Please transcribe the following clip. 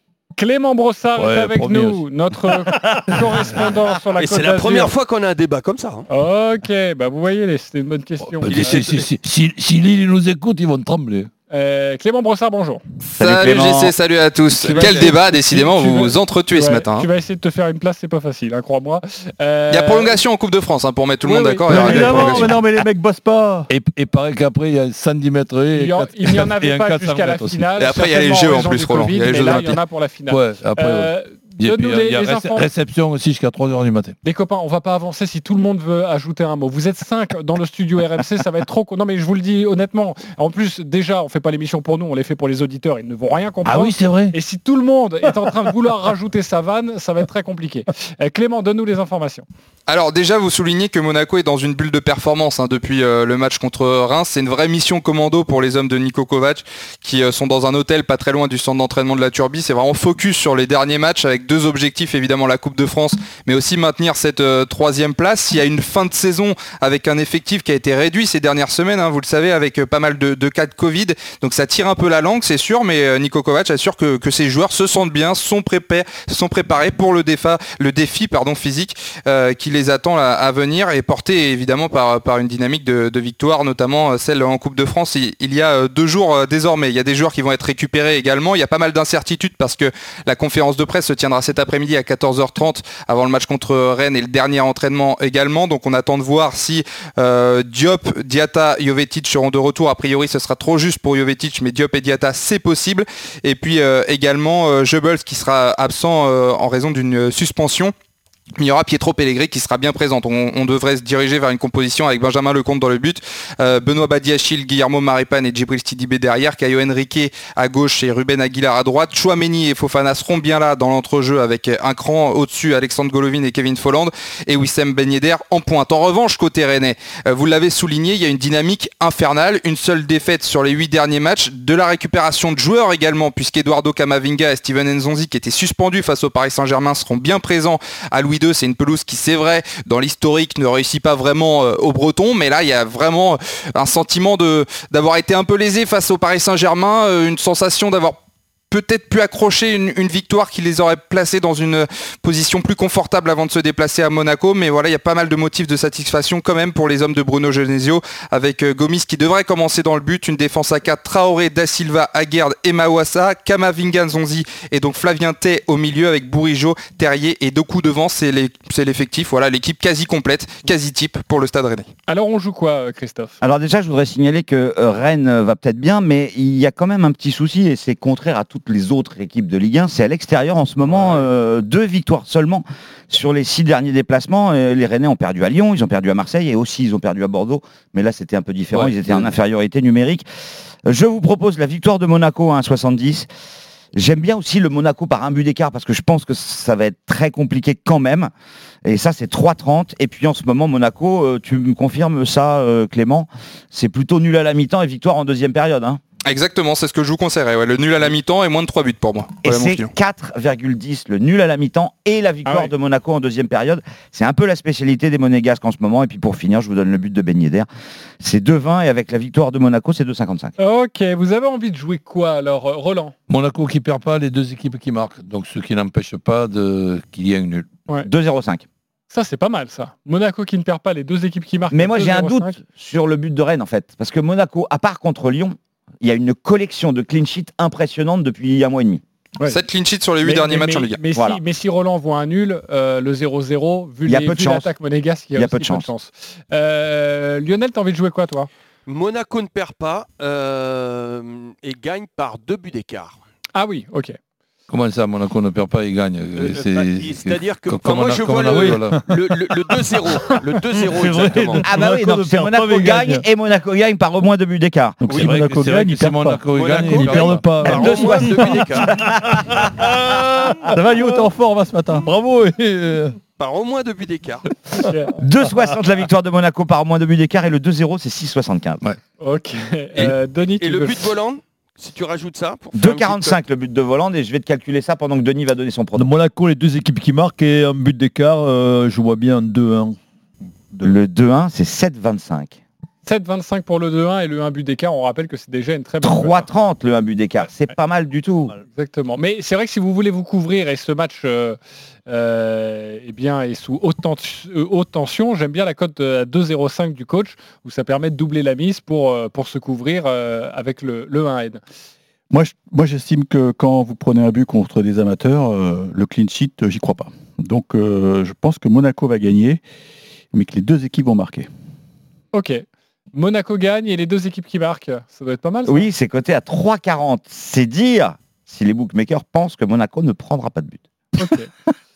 Clément Brossard est Ouais, avec premier nous, notre correspondant sur la Et Côte c'est la d'Azur. première fois qu'on a un débat comme ça. hein. Ok, bah vous voyez, les- c'était une bonne question. Bah, il si, était- si, si, si- si Lille nous écoute, ils vont trembler. Euh, Clément Brossard, bonjour. Salut Clément. GC, salut à tous. Tu vas- Quel débat, décidément, tu vous vas- vous entretuez ce Ouais, matin. hein. Tu vas essayer de te faire une place, c'est pas facile, hein, crois-moi. Euh, Il y a prolongation en Coupe de France, hein, pour mettre tout le oui, monde oui. d'accord. il Oui, y aura de la Évidemment, prolongation. mais non, mais les mecs bossent pas. Et, et paraît qu'après, il y a 110 mètres et, Il y en- quatre- il n'y en et avait un pas 400 jusqu'à la mètres aussi. finale. Et après, il y a les certainement Jeux en raison plus, du Roland. Il y a les mais Jeux là, il y en Olympiques. a pour la finale. Ouais, après, ouais. Euh, Et puis, Donne-nous il y a- les, il y a les réce- infos. réception aussi jusqu'à 3h du matin. Les copains, on va pas avancer si tout le monde veut ajouter un mot. Vous êtes cinq dans le studio RMC, ça va être trop. con- Non mais je vous le dis honnêtement. En plus, déjà, on fait pas l'émission pour nous, on les fait pour les auditeurs. Ils ne vont rien Ah comprendre. c'est vrai Et si tout le monde est en train de vouloir rajouter sa vanne, ça va être très compliqué. Euh, Clément, donne-nous les informations. Alors déjà, vous soulignez que Monaco est dans une bulle de performance hein, depuis euh, le match contre Reims. C'est une vraie mission commando pour les hommes de Niko Kovac qui euh, sont dans un hôtel pas très loin du centre d'entraînement de la Turbie. C'est vraiment focus sur les derniers matchs avec deux objectifs, évidemment la Coupe de France, mais aussi maintenir cette euh, troisième place. Il y a une fin de saison avec un effectif qui a été réduit ces dernières semaines, hein, vous le savez, avec euh, pas mal de, de cas de Covid. Donc ça tire un peu la langue, c'est sûr, mais euh, Niko Kovac assure que, que ses joueurs se sentent bien, sont, prépa- sont préparés pour le, défa- le défi pardon, physique euh, qui les attend là, à venir et porté évidemment par, par une dynamique de, de victoire, notamment euh, celle en Coupe de France il, il y a euh, deux jours euh, désormais. Il y a des joueurs qui vont être récupérés également. Il y a pas mal d'incertitudes parce que la conférence de presse se tiendra cet après-midi à 14h30 avant le match contre Rennes et le dernier entraînement également. Donc on attend de voir si euh, Diop, Diata, Jovetic seront de retour. A priori ce sera trop juste pour Jovetic, mais Diop et Diata c'est possible. Et puis euh, également euh, Goebbels qui sera absent euh, en raison d'une suspension. Mais Il y aura Pietro Pellegrini qui sera bien présent. On, on devrait se diriger vers une composition avec Benjamin Lecomte dans le but, euh, Benoît Badiachil, Guillermo Maripane et Djibril Tidibé derrière, Caio Henrique à gauche et Ruben Aguilar à droite. Chouameni et Fofana seront bien là dans l'entrejeu avec un cran au-dessus Alexandre Golovin et Kevin Folland et Wissem Ben Yedder en pointe. En revanche, côté rennais, euh, vous l'avez souligné, il y a une dynamique infernale, une seule défaite sur les huit derniers matchs, de la récupération de joueurs également, puisqu'Eduardo Camavinga et Steven Nzonzi qui étaient suspendus face au Paris Saint-Germain seront bien présents à Louis II. C'est une pelouse qui, c'est vrai, dans l'historique ne réussit pas vraiment euh, aux Bretons, mais là, il y a vraiment euh, un sentiment de d'avoir été un peu lésé face au Paris Saint-Germain, euh, une sensation d'avoir peut-être pu accrocher une, une victoire qui les aurait placés dans une position plus confortable avant de se déplacer à Monaco. Mais voilà, il y a pas mal de motifs de satisfaction quand même pour les hommes de Bruno Genesio, avec euh, Gomis qui devrait commencer dans le but, une défense à 4, Traoré, Da Silva, Aguerd et Mawassa, Kamavinga, Zonzi et donc Flavien Tay au milieu avec Bourigeau, Terrier et Doku devant. C'est les- c'est l'effectif, voilà, l'équipe quasi complète, quasi type pour le Stade Rennais. Alors on joue quoi, euh, Christophe Alors déjà, je voudrais signaler que euh, Rennes euh, va peut-être bien, mais il y a quand même un petit souci, et c'est contraire à tout toutes les autres équipes de Ligue 1, c'est à l'extérieur en ce moment. euh, deux victoires seulement sur les six derniers déplacements. Euh, les Rennais ont perdu à Lyon, ils ont perdu à Marseille et aussi ils ont perdu à Bordeaux. Mais là, c'était un peu différent. Ouais. ils étaient en infériorité numérique. Euh, Je vous propose la victoire de Monaco hein, à 1,70. J'aime bien aussi le Monaco par un but d'écart parce que je pense que ça va être très compliqué quand même. Et ça, c'est 3,30. Et puis en ce moment, Monaco, euh, tu me confirmes ça, euh, Clément C'est plutôt nul à la mi-temps et victoire en deuxième période. hein. Exactement, c'est ce que je vous conseillerais. ouais. Le nul à la mi-temps et moins de 3 buts pour moi. Et Voilà mon c'est client. 4,10 le nul à la mi-temps et la victoire Ah ouais. de Monaco en deuxième période. C'est un peu la spécialité des Monégasques en ce moment. Et puis pour finir, je vous donne le but de Ben Yedder. C'est 2,20 et avec la victoire de Monaco, c'est 2,55. Ok, vous avez envie de jouer quoi alors, euh, Roland Monaco qui perd pas, les deux équipes qui marquent. Donc ce qui n'empêche pas de... qu'il y ait un nul. 2,05. Ça, c'est pas mal, ça. Monaco qui ne perd pas, les deux équipes qui marquent. Mais moi, j'ai un 2,05. doute sur le but de Rennes, en fait. Parce que Monaco, à part contre Lyon, il y a une collection de clean sheets impressionnante depuis un mois et demi. Ouais. 7 clean sheets sur les 8 Mais- derniers mais- matchs en mais- Ligue 1. Mais, si- Voilà. mais si Roland voit un nul, euh, le 0-0, vu Il y a les- peu de vu chance. l'attaque monégasque, il y a, aussi peu de chance. Euh, Lionel, t'as envie de jouer quoi, toi Monaco ne perd pas euh, et gagne par deux buts d'écart. Ah oui, ok. Comment ça, Monaco ne perd pas, il gagne Euh, C'est- bah, il- C'est-à-dire que co- quand comme moi on a- je comme vois on a- le, voilà. le, le- le 2-0, le 2-0 C'est vrai, exactement. Ah bah oui, Monaco donc ne c'est perd Monaco pas, mais gagne gagne. et Monaco gagne par au moins deux buts d'écart. Donc Oui, si c'est vrai Monaco que- c'est vrai gagne, que ils si perdent pas. Monaco il gagne, Monaco, Ils perdent pas. Par Deux au moins deux buts d'écart. Ça va, Yo, t'es en forme hein, ce matin. Bravo. et, euh, Par au moins deux buts d'écart. 2,60 la victoire de Monaco par au moins deux buts d'écart et le 2-0 c'est 6,75. Ok. Euh, Denis, Et tu le veux- but de Hollande, si tu rajoutes ça. pour faire un petit- 2,45 le but de Voland et je vais te calculer ça pendant que Denis va donner son de pronostic. Monaco, les deux équipes qui marquent et un but d'écart, euh, je vois bien un 2-1. Le 2-1 c'est 7,25. 7-25 pour le 2-1 et le 1 but d'écart, on rappelle que c'est déjà une très bonne cote. 3,30 le 1 but d'écart, c'est pas mal du tout. Exactement. Mais c'est vrai que si vous voulez vous couvrir et ce match euh, euh, eh bien, est sous haute, tens- euh, haute tension, j'aime bien la cote euh, de 2,05 du coach où ça permet de doubler la mise pour, euh, pour se couvrir euh, avec le, le 1N. Moi, je- moi, j'estime que quand vous prenez un but contre des amateurs, euh, le clean sheet, euh, j'y crois pas. Donc, euh, je pense que Monaco va gagner, mais que les deux équipes vont marquer. Ok. Monaco gagne et les deux équipes qui marquent, ça doit être pas mal. ça. Oui, c'est coté à 3,40. C'est dire si les bookmakers pensent que Monaco ne prendra pas de but. Ok.